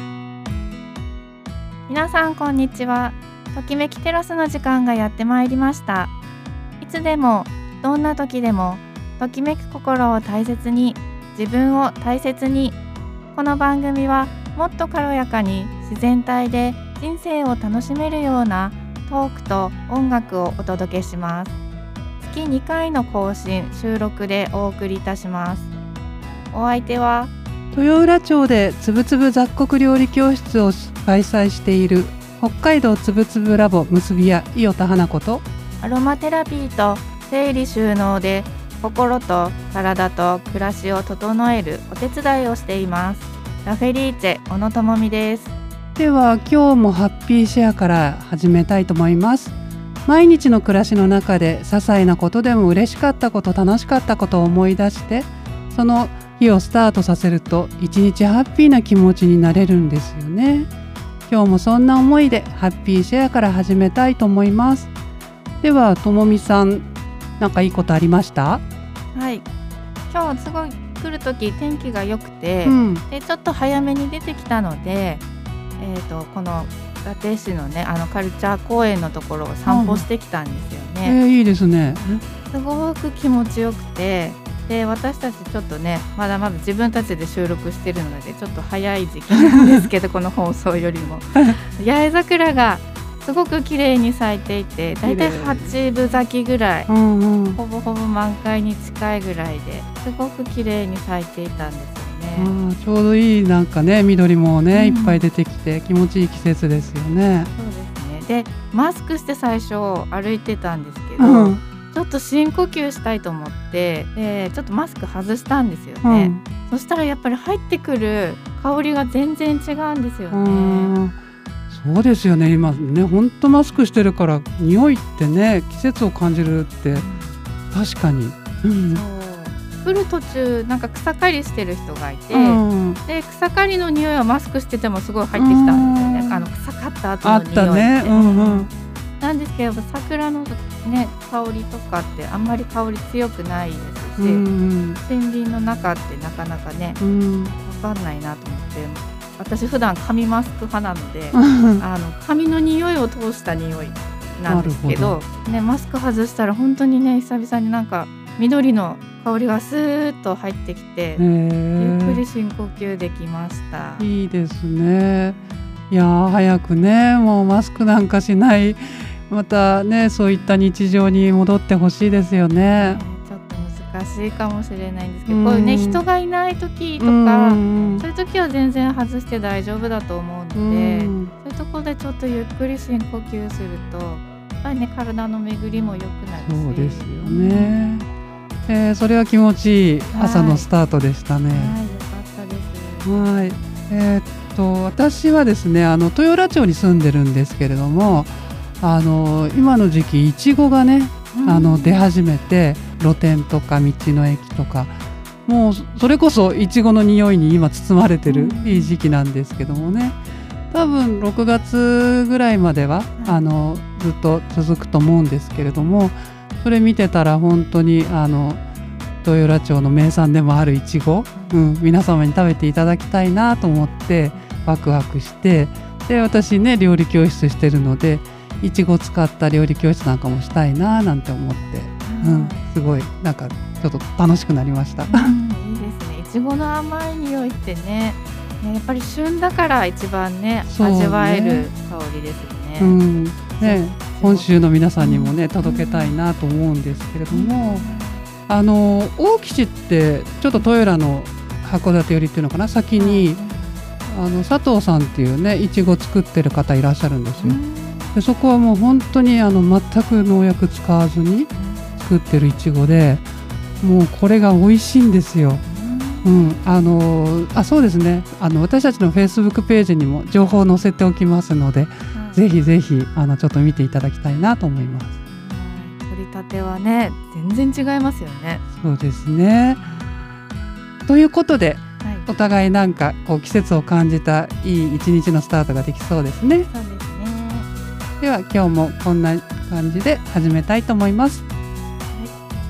皆さんこんにちは。ときめきテラスの時間がやってまいりました。いつでもどんな時でもときめく心を大切に自分を大切に。この番組はもっと軽やかに自然体で人生を楽しめるようなトークと音楽をお届けします。月2回の更新収録でお送りいたします。お相手は豊浦町でつぶつぶ雑穀料理教室を開催している北海道つぶつぶラボ結び屋伊予田花子とアロマテラピーと整理収納で心と体と暮らしを整えるお手伝いをしています。ラフェリーチェ小野智美です。では今日もハッピーシェアから始めたいと思います毎日の暮らしの中で些細なことでも嬉しかったこと楽しかったことを思い出してその日をスタートさせると一日ハッピーな気持ちになれるんですよね。今日もそんな思いでハッピーシェアから始めたいと思います。ではともみさんなんかいいことありました？はい。今日すごい来る時天気が良くて、うん。でちょっと早めに出てきたのでえー、とこの伊達市のねあのカルチャー公園のところを散歩してきたんですよえ、ー、いいですねすごく気持ちよくてで私たちちょっとねまだまだ自分たちで収録してるのでちょっと早い時期なんですけどこの放送よりも八重桜がすごく綺麗に咲いていてだいたい8分咲きぐらいうんうんほぼほぼ満開に近いぐらいですごく綺麗に咲いていたんですよね。あーちょうどいいなんかね緑もね、うんいっぱい出てきて気持ちいい季節ですよね。そうですねでマスクして最初歩いてたんですけど、うんちょっと深呼吸したいと思ってでちょっとマスク外したんですようね、んそしたらやっぱり入ってくる香りが全然違うんですようね。んそうですよね今ね本当マスクしてるから匂いってね季節を感じるって確かに。うんそう来る途中なんか草刈りしてる人がいて、うん。で草刈りの匂いはマスクしててもすごい入ってきたんですようん。ねあの草刈った後の匂いっね。うんうん。なんですけど桜のね香りとかってあんまり香り強くないですし、うん森林の中ってなかなかねうん。わかんないなと思って私普段紙マスク派なのでうん。あの紙の匂いを通した匂いなんですけど。ね、マスク外したら本当にね久々になんか緑の香りがスーッと入ってきて、ゆっくへり深呼吸できました。えいいですね。いやー早くねもうマスクなんかしないまたねそういった日常に戻ってほしいですよねね。ちょっと難しいかもしれないんですけど、うんこういうね人がいない時とうんか、うんそういう時は全然外して大丈夫だと思ううので、んそういうところでちょっとゆっくり深呼吸するとやっぱりね体の巡りも良くなるしそうですよね。えーそれは気持ちいい朝のスタートでしたね。はい。えーっと私はですねあの豊浦町に住んでるんですけれども、あの今の時期いちごがねあの出始めて露店とか道の駅とかもうそれこそいちごの匂いに今包まれてるうん。いい時期なんですけどもね。多分6月ぐらいまではあのずっと続くと思うんですけれどもそれ見てたら本当にあの豊浦町の名産でもあるいちご、うん、皆様に食べていただきたいなと思ってワクワクしてで私ね料理教室してるのでいちご使った料理教室なんかもしたいななんて思って、うん、すごいなんかちょっと楽しくなりました。うんいいですね。いちごの甘い匂いってね、ねやっぱり旬だから一番ねね味わえる香りですよね。うんね、本州の皆さんにもねうん届けたいなと思うんですけれども、あの大吉ってちょっと豊浦の函館寄りっていうのかな先に、あの佐藤さんっていうねいちご作ってる方いらっしゃるんですよ。でそこはもう本当にあの全く農薬使わずに作ってるいちごでもうこれが美味しいんですよ。うん、あのあそうですね。あの私たちのフェイスブックページにも情報を載せておきますのでぜひぜひあのちょっと見ていただきたいなと思います。取り立てはね全然違いますよね。そうですねということではい。お互いなんかこう季節を感じたいい一日のスタートができそうですね。そうですね。では今日もこんな感じで始めたいと思います。